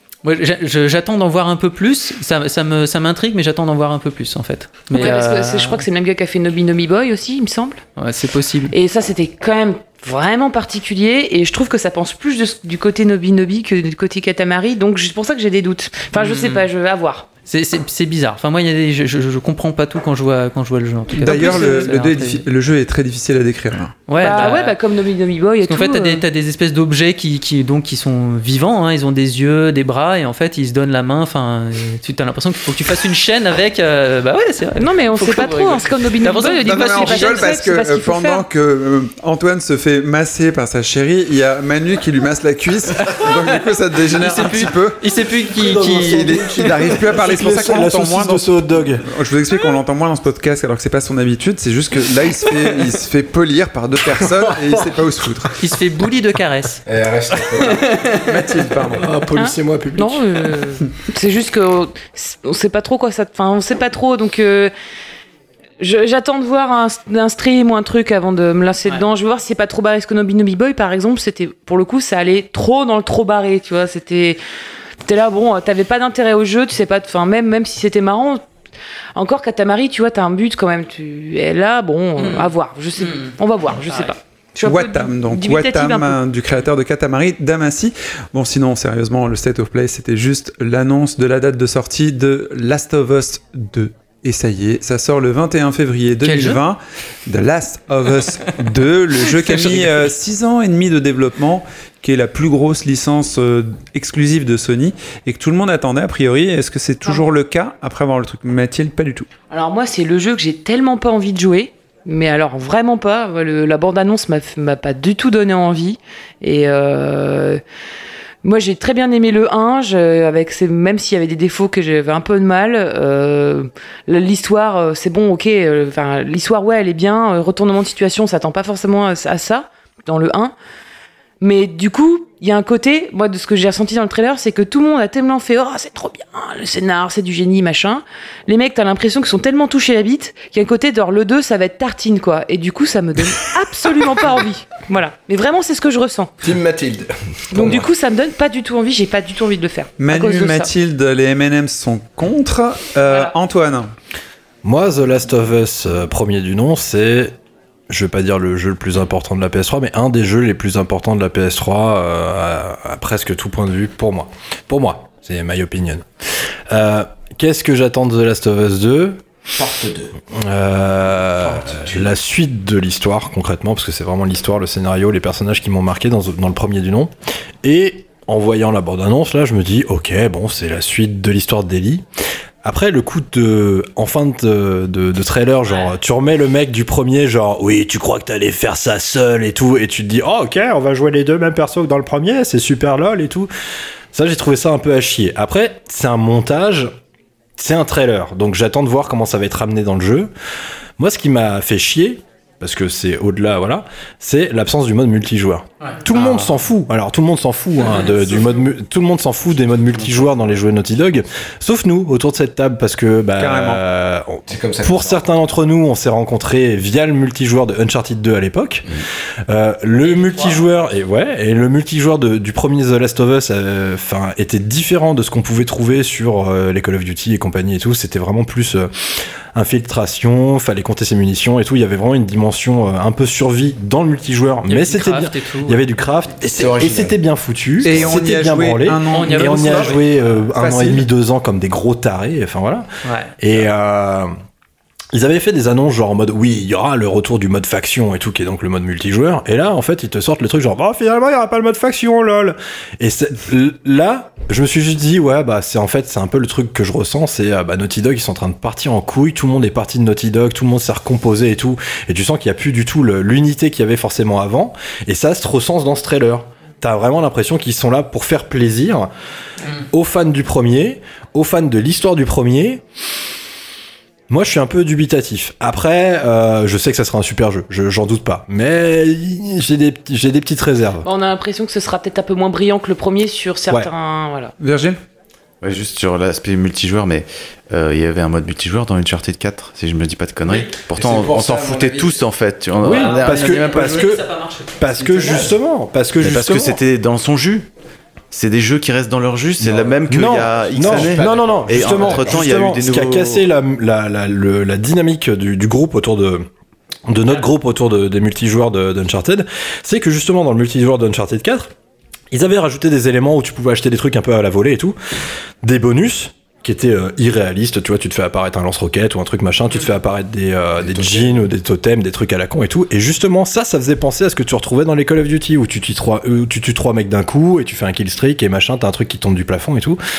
moi, j'a- je- j'attends d'en voir un peu plus. Ça, ça me, ça m'intrigue, mais j'attends d'en voir un peu plus en fait. Mais, Ouais, parce que euh, c'est- je crois que c'est le même gars qui a fait Nobi Nobi Boy aussi, il me semble. ouais, c'est possible. Et ça, c'était quand même vraiment particulier. Et je trouve que ça pense plus de- du côté Nobi Nobi que du côté Katamari. Donc, c'est pour ça que j'ai des doutes. Enfin, je Hmm. sais pas, je vais à voir. C'est- C'est c'est bizarre. Enfin, moi, il y a des, je, je, je comprends pas tout quand je vois, quand je vois le jeu. en tout cas. D'ailleurs, En plus, le, euh, le ça a dé- l'air très- le jeu est très difficile à décrire. hein. Ouais, bah, bah, ouais, bah, comme Nobi Nobi Boy et Parce tout. qu'en fait, t'as euh, des, t'as des espèces d'objets qui, qui, donc, qui sont vivants. hein. Ils ont des yeux, des bras, et en fait, ils se donnent la main. Enfin, euh, tu as l'impression qu'il faut que tu fasses une chaîne avec. euh, bah ouais, c'est vrai. Non, mais on Faut sait que- pas trop. hein. C'est comme Nobi Nobi T'as Boy. raison, au non, début, mais c'est on pas rigole chaîne sexe, c'est pas ce euh, qu'il faut pendant faire. que euh, Antoine se fait masser par sa chérie, il y a Manu qui lui masse la cuisse. donc du coup, ça dégénère un petit peu. Il sait plus qui. Dans un qui- sandwich. Il est- il n'arrive plus à parler. C'est pour ça qu'on la l'entend saucisse moins. de ce hot dog. dans- Je vous explique qu'on l'entend moins dans ce podcast alors que c'est pas son habitude. C'est juste que là, il se fait, il se fait polir par deux personnes et il sait pas où se foutre. Il se fait bouli de caresses. Eh, reste. Mathilde, pardon. Ah, Hein polissez-moi, public. Non, euh, c'est juste que c'est- on sait pas trop quoi ça. Enfin, on sait pas trop, donc euh, je- j'attends de voir un, un stream ou un truc avant de me lancer Ouais. dedans. Je veux voir si c'est pas trop barré. Parce que Nobi Nobi Boy, par exemple, c'était pour le coup, ça allait trop dans le trop barré. Tu vois, c'était t'es là, bon, euh, t'avais pas d'intérêt au jeu, tu sais pas. Enfin, même même si c'était marrant. Encore Katamari, tu vois, t'as un but quand même. Tu es là, bon, euh, à voir. Je sais, on va voir. Je sais pas. Je suis un peu Watam, donc dubitative Watam, un peu. euh, du créateur de Katamari Damacy. Bon, sinon, sérieusement, le State of Play, c'était juste l'annonce de la date de sortie de Last of Us 2. Et ça y est, ça sort le 21 février Quel jeu 2020. The Last of Us 2, le jeu qui a Je mis rigole. 6 ans et demi de développement, qui est la plus grosse licence euh, exclusive de Sony et que tout le monde attendait a priori. Est-ce que c'est Ah. toujours le cas après avoir le truc Mathilde, pas du tout. Alors moi, c'est le jeu que j'ai tellement pas envie de jouer. Mais alors vraiment pas. Le- la bande-annonce m'a- m'a pas du tout donné envie. Et euh, moi, j'ai très bien aimé le 1, je- avec ses- même s'il y avait des défauts que j'avais un peu de mal. euh, l'histoire, euh, c'est bon, ok. euh, Enfin, l'histoire, ouais, elle est bien. euh, retournement de situation, ça s'attend pas forcément à, à ça dans le 1. Mais du coup, il y a un côté, moi, de ce que j'ai ressenti dans le trailer, c'est que tout le monde a tellement fait Oh, c'est trop bien, le scénar, c'est du génie, machin. Les mecs, t'as l'impression qu'ils sont tellement touchés la bite qu'il y a un côté, genre, le 2, ça va être tartine, quoi. Et du coup, ça me donne absolument pas envie. Voilà. Mais vraiment, c'est ce que je ressens. Team Mathilde. Donc, du coup, ça me donne pas du tout envie, j'ai pas du tout envie de le faire. à Manu, cause de ça. Mathilde, les M&M sont contre. Euh, Antoine. Moi, The Last of Us, euh, premier du nom, c'est, je vais pas dire le jeu le plus important de la PS3, mais un des jeux les plus importants de la PS3 euh, à, à presque tout point de vue pour moi. Pour moi, c'est my opinion. Euh, Qu'est-ce que j'attends de The Last of Us 2 Porte 2. Euh, la suite de l'histoire concrètement parce que c'est vraiment l'histoire le scénario les personnages qui m'ont marqué dans, dans le premier du nom et en voyant la bande annonce là je me dis ok bon c'est la suite de l'histoire d'Ellie après le coup de en fin de, de- de trailer genre tu remets le mec du premier genre oui tu crois que t'allais faire ça seul et tout et tu te dis oh ok on va jouer les deux mêmes persos que dans le premier c'est super lol et tout ça j'ai trouvé ça un peu à chier après c'est un montage c'est un trailer, donc j'attends de voir comment ça va être amené dans le jeu. Moi, ce qui m'a fait chier, parce que c'est au-delà, voilà, c'est l'absence du mode multijoueur. Tout le monde s'en fout. Alors, tout le monde s'en fout hein, de- du mode, mu- tout le monde s'en fout des modes multijoueurs dans les jeux Naughty Dog, sauf nous autour de cette table, parce que bah, Carrément. euh, on- C'est comme ça. pour certains d'entre nous, on s'est rencontrés via le multijoueur de Uncharted 2 à l'époque. Mm. Euh, le multijoueur et ouais, et le multijoueur de- du premier The Last of Us, euh, enfin, était différent de ce qu'on pouvait trouver sur euh, les Call of Duty et compagnie et tout. C'était vraiment plus euh, infiltration, fallait compter ses munitions et tout. Il y avait vraiment une dimension euh, un peu survie dans le multijoueur, Il y avait mais du c'était bien. craft et tout. Il y avait du craft et C'est c'est- et original. c'était bien foutu. Et on y c'était a bien joué branlé. un an. On y a Et on y a Facile. joué euh, un an et Facile. demi, deux ans comme des gros tarés. Enfin voilà. Ouais. Et euh, ils avaient fait des annonces genre en mode oui, il y aura le retour du mode faction et tout, qui est donc le mode multijoueur. Et là, en fait, ils te sortent le truc genre bah finalement, il n'y aura pas le mode faction, lol. Et c'est- l- là, je me suis juste dit ouais, bah c'est en fait, c'est un peu le truc que je ressens, c'est euh, bah, Naughty Dog, ils sont en train de partir en couille, tout le monde est parti de Naughty Dog, tout le monde s'est recomposé et tout. Et tu sens qu'il n'y a plus du tout le- l'unité qu'il y avait forcément avant. Et ça se recense dans ce trailer. T'as vraiment l'impression qu'ils sont là pour faire plaisir aux fans du premier, aux fans de l'histoire du premier. Moi, je suis un peu dubitatif. Après, euh, je sais que ça sera un super jeu, je- j'en doute pas. Mais j'ai des, petits- j'ai des petites réserves. On a l'impression que ce sera peut-être un peu moins brillant que le premier sur certains. Voilà. Virgile Ouais, juste sur l'aspect multijoueur, mais euh, il y avait un mode multijoueur dans Uncharted 4, si je me dis pas de conneries. Pourtant, Et c'est on, pour on ça, s'en à mon foutait avis. tous en fait. On- Oui, on- parce on- que- on- on- parce que- Parce que justement, parce que Mais parce que justement. c'était dans son jus. C'est des jeux qui restent dans leur jus, c'est la même qu'il y non, a X non, années. non, non, non, Et justement, entre-temps, il y a eu justement, des ce qui a nouveaux- cassé la, la, la, le- la dynamique du, du groupe autour de de notre groupe autour de- des multijoueurs de- d'Uncharted, c'est que justement dans le multijoueur d'Uncharted 4, ils avaient rajouté des éléments où tu pouvais acheter des trucs un peu à la volée et tout, des bonus qui étaient euh, irréalistes, tu vois, tu te fais apparaître un lance-roquette ou un truc machin, tu te fais apparaître des, euh, des jeans ou des totems, des trucs à la con et tout. Et justement, ça, ça faisait penser à ce que tu retrouvais dans les Call of Duty, où tu tues trois, euh, où tu tues trois mecs d'un coup et tu fais un kill streak et machin, t'as un truc qui tombe du plafond et tout.